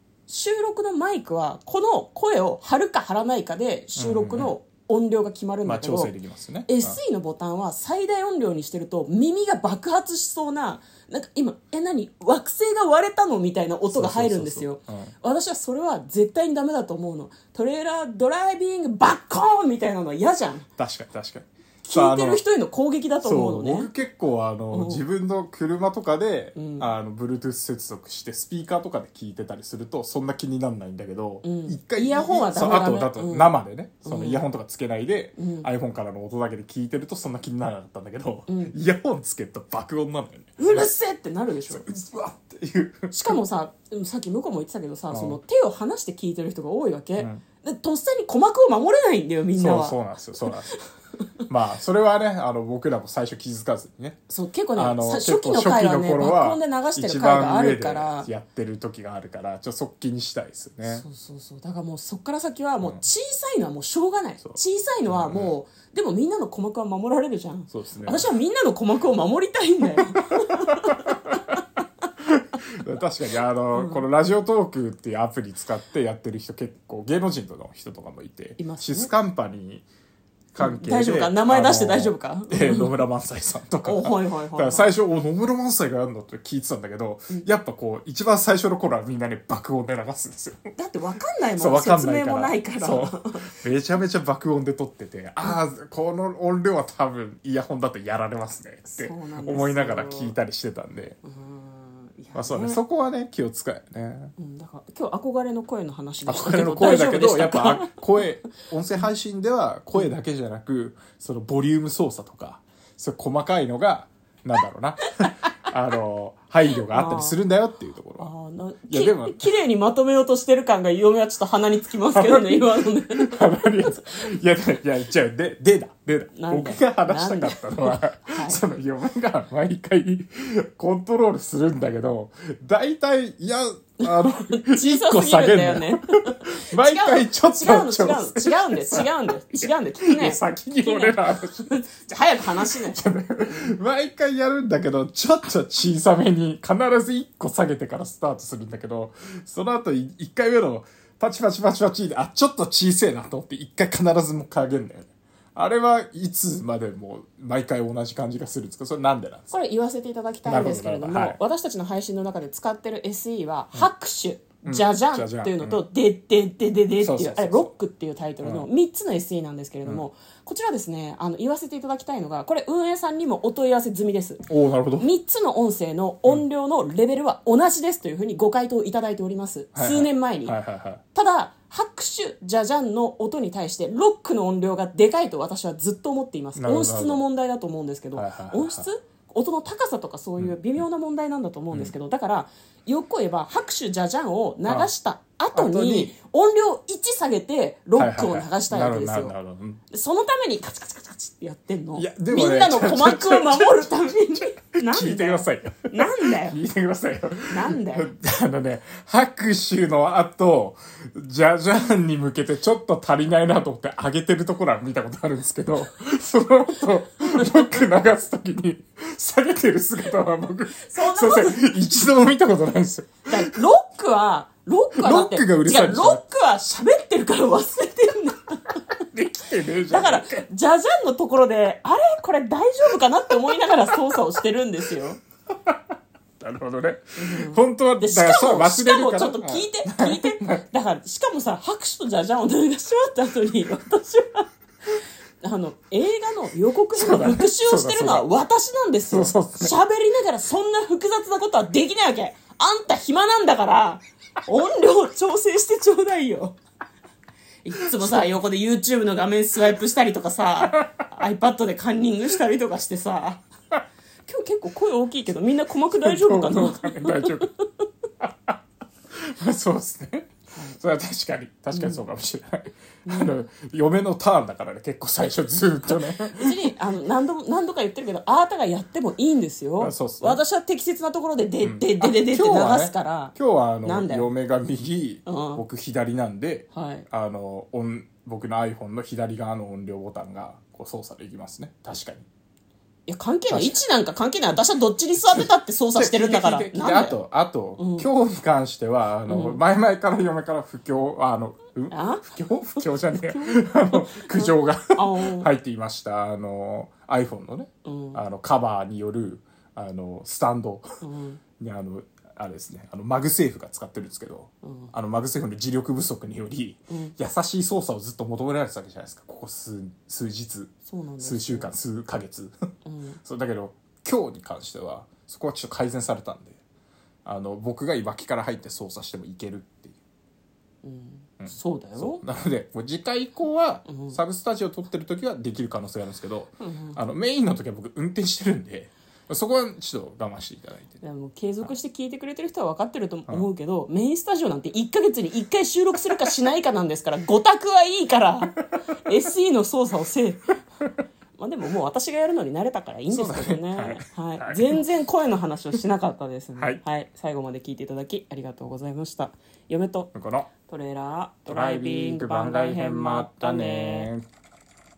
収録のマイクはこの声を張るか張らないかで収録の音量が決まるんまあだけど、調整できますね SE のボタンは最大音量にしてると耳が爆発しそうななんか今「え何惑星が割れたの?」みたいな音が入るんですよそうそうそう私はそれは絶対にダメだと思うのトレーラードライビングバッコーンみたいなのは嫌じゃん確かに確かに聞いてあるの人への攻撃だと思そうのうね僕結構あの、うん自分の車とかで、んあの Bluetooth 接続してスピーカーとかで聞いてたりするとそんな気にならないんだけど、ん一回イヤホンはダメそダうメあとだと、うん生でねそうのんイヤホンとかつけないで、うん iPhone からの音だけで聞いてるとそんな気にならなかったんだけど、んイヤホンつけると爆音なのよねうるせえってなるでしょうわっていうしかもささっき向こうも言ってたけどさ、うんその手を離して聞いてる人が多いわけ、んでとっさに鼓膜を守れないんだよみんなそうはそうなんですよそうなんですよまあそれはねあの僕らも最初気づかずにねそう結構ねあのさ結初期構の回はね初期の頃爆音で流してる回があるか一番ら上でやってる時があるからちょっと速記にしたいですよねそうそうそうだからもうそっから先はもううん小さいのはもうしょうがない、そう小さいのはもう、でもみんなの鼓膜は守られるじゃんそうですね私はみんなの鼓膜を守りたいん だよ確かにあの、このラジオトークっていうアプリ使ってやってる人結構芸能人の人とかもいていますねシスカンパニー関係で、大丈夫か名前出してあの大丈夫かえー野村萬斎さんと かおはいはいはいはいだから最初お野村萬斎がやるんだって聞いてたんだけど、やっぱこう一番最初の頃はみんなね爆音で流すんですよだって分かんないもんそうわかん説ない明からもないからそうめちゃめちゃ爆音で撮っててああこの音量は多分イヤホンだとやられますねってそうなんですよ思いながら聞いたりしてたんでうんいやねまあそうねそこはね気を使えねうん、だから今日憧れの声の話でした憧けれどの大丈声だ夫けでしどたやっかぱ声音声配信では声だけじゃなくそのボリューム操作とかそういう細かいのがなんだろ うなあの配慮があったりするんだよっていうところああないやでもき綺麗にまとめようとしてる感が嫁はちょっと鼻につきますけど ね今のねあまりやついや、いや、いや違う、で、でだ、でだ。なんで僕が話したかったのは、はいその嫁が毎回コントロールするんだけど、大体、いや、あの、 小さすぎるんだよね毎回ちょっと違うの違うの調整違うんです違うんです違うんです聞きいやね先に俺ら話、じゃ早く話しね 毎回やるんだけど、ちょっと小さめに、必ず1個下げてからスタートするんだけど、その後い1回目の、パチパチパチパチで、あ、ちょっと小せえなと思って、1回必ずもう下げんだよね。あれはいつまでも毎回同じ感じがするんですかそれなんでなんですかこれ言わせていただきたいんですけれどもなるほど私たちの配信の中で使ってる SE は「拍手」じゃじゃんじゃってじゃんいうのと、でででででってそういそううそう、あれ、ロックっていうタイトルの3つの SE なんですけれども、こちらですね、あの、言わせていただきたいのが、これ運営さんにもお問い合わせ済みです。おおなるほど。 3つの音声の音量のレベルは同じですというふうにご回答いただいております。はいはい数年前に。はいはいはい。ただ、拍手、じゃじゃんの音に対して、ロックの音量がでかいと私はずっと思っています。なるほ音ど質の問題だと思うんですけど、はいはいはいはい音質音の高さとかそういう微妙な問題なんだと思うんですけど、だから、よく言えば、拍手、じゃじゃんを流した後あ後にに、音量1下げて、ロックを流したいわけですはいはいはいなるほどなるよ。ほどなるほどうんそのためにカチカチカチカチってやってんの。いやでもみねんなの鼓膜を守るために。なんだよ 聞いてくださいよ。なんだよ。聞いてくださいよ。なんだよ。 あのね、拍手の後、ジャジャーンに向けてちょっと足りないなと思って上げてるところは見たことあるんですけど、 その後、ロック流すときに下げてる姿は僕、そんなこすいとません、一度も見たことないんですよ。だからロックは、ロックはだって、ロックがうるさ違いでうしょロックは喋ってるから忘れて るんだ。できてねえじだゃん。から、ジャジャンのところで、あれこれ大丈夫かなって思いながら操作をしてるんですよ。ななるほどね。本当は、でだしからそかうも、し忘れかるもから。ちょっと聞いて、聞いて。 だから、しかもさ、拍手とじゃじゃんを流し終わった後に、私は、あの、映画の予告編の復習をしてるのは私なんですよ。そうだそう喋りながらそんな複雑なことはできないわけ。あんた暇なんだから、音量調整してちょうだいよ。いっつもさ、横で YouTube の画面スワイプしたりとかさ、iPad でカンニングしたりとかしてさ、今日結構声大きいけどみんな鼓膜大丈夫かどなうかね大丈夫。 まあそうですね。それは確かに、確かにそうかもしれない。あの、嫁のターンだからね、結構最初ずっとね。別にあの何度も何度か言ってるけどあなたがやってもいいんですよあそうっすね私は適切なところで「ででででで」って流今日はねすから、今日はあなんのだよ嫁が右、うん僕左なんで、はいあの音僕の iPhone の左側の音量ボタンがこう操作できますね確かにいや関係ない位置なんか関係ない私はどっちに座ってたって操作してるんだからで聞いて聞いて聞いてなあんだよとあと、今日に関してはあの、前々から嫁から不況あのうんあ不 況不況じゃねえよ あの苦情がうん 入っていましたあの iPhone のね、あのカバーによるあのスタンドにあのあれですねあのマグセーフが使ってるんですけど、あのマグセーフの磁力不足により、優しい操作をずっと求められてたわけじゃないですかここ数数日そうなんですよ数週間数ヶ月、 そうだけど今日に関してはそこはちょっと改善されたんであの僕が脇から入って操作してもいけるっていうそうだよなのでもう次回以降はサブスタジオ撮ってる時はできる可能性があるんですけど、あのメインの時は僕運転してるんでそこはちょっと我慢していただいていやもう継続して聞いてくれてる人は分かってると思うけど、メインスタジオなんて1ヶ月に1回収録するかしないかなんですから、5択 はいいから、SE の操作をせえ。まあでももう私がやるのに慣れたからいいんですけどね。そうだねはい、はい全然声の話をしなかったですね。はい最後まで聞いていただきありがとうございました。嫁とこのトレーラー、ドドライビング番外編もあったね